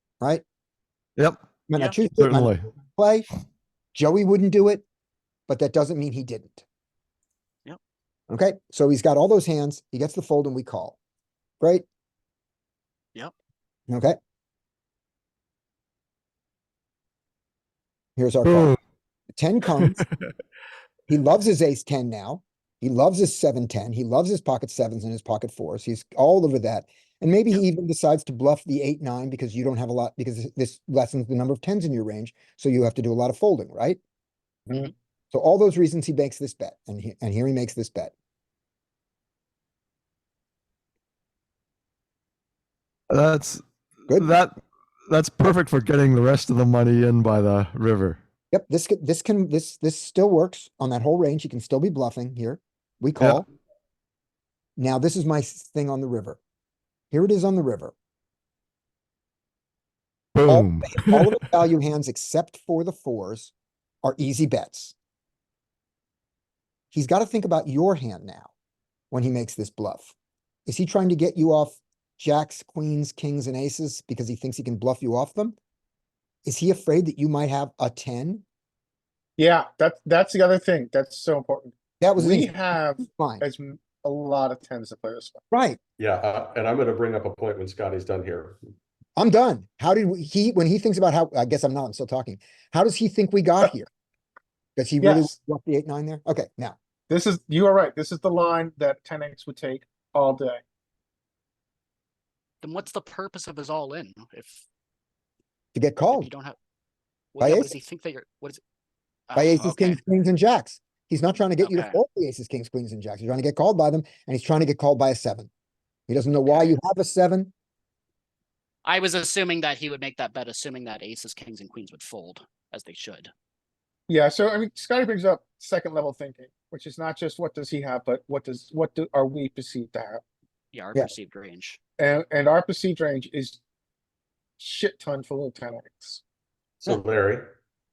right? Yep, Might not Yep. choose it, might not certainly. play. Joey wouldn't do it, but that doesn't mean he didn't. Yep. Okay, so he's got all those hands. He gets the fold and we call. Great. Yep. Okay. Here's our call. Boom. Ten comes. He loves his ace ten now. He loves his seven ten. He loves his pocket sevens and his pocket fours. He's all over that. And maybe he even decides to bluff the eight nine because you don't have a lot because this lessens the number of tens in your range. So you have to do a lot of folding, right? Mhm. So all those reasons he makes this bet, and he, and here he makes this bet. That's Good. that. That's perfect for getting the rest of the money in by the river. Yep, this can, this can this this still works on that whole range. He can still be bluffing here. We call. Now this is my s- thing on the river. Here it is on the river. Boom. All of the value hands except for the fours are easy bets. He's got to think about your hand now when he makes this bluff. Is he trying to get you off jacks, queens, kings, and aces because he thinks he can bluff you off them? Is he afraid that you might have a 10? Yeah, that's, that's the other thing. That's so important. That was the We thing. have fine. as m- a lot of tens to play this. one. Right. Yeah, uh, and I'm gonna bring up a point when Scotty's done here. I'm done. How did we- he, when he thinks about how, I guess I'm not, I'm still talking. How does he think we got here? Does he really Yes. want the eight, nine there? Okay, now, This is, you are right. This is the line that ten X would take all day. Then what's the purpose of his all in if to get if you called don't have? Oh. By Well, yeah, what does he aces. think that you're, what is? it? by Oh, aces, okay. kings, queens and jacks. He's not trying to get you to Okay. fold the aces, kings, queens and jacks. He's trying to get called by them and he's trying to get called by a seven. He doesn't know why you have a seven. I was assuming that he would make that bet, assuming that aces, kings, and queens would fold as they should. Yeah, so I mean, Scotty brings up second level thinking, which is not just what does he have, but what does, what do, are we perceived to have? Yeah, our Yeah. perceived range. And, and our perceived range is shit ton full of ten X. So Larry.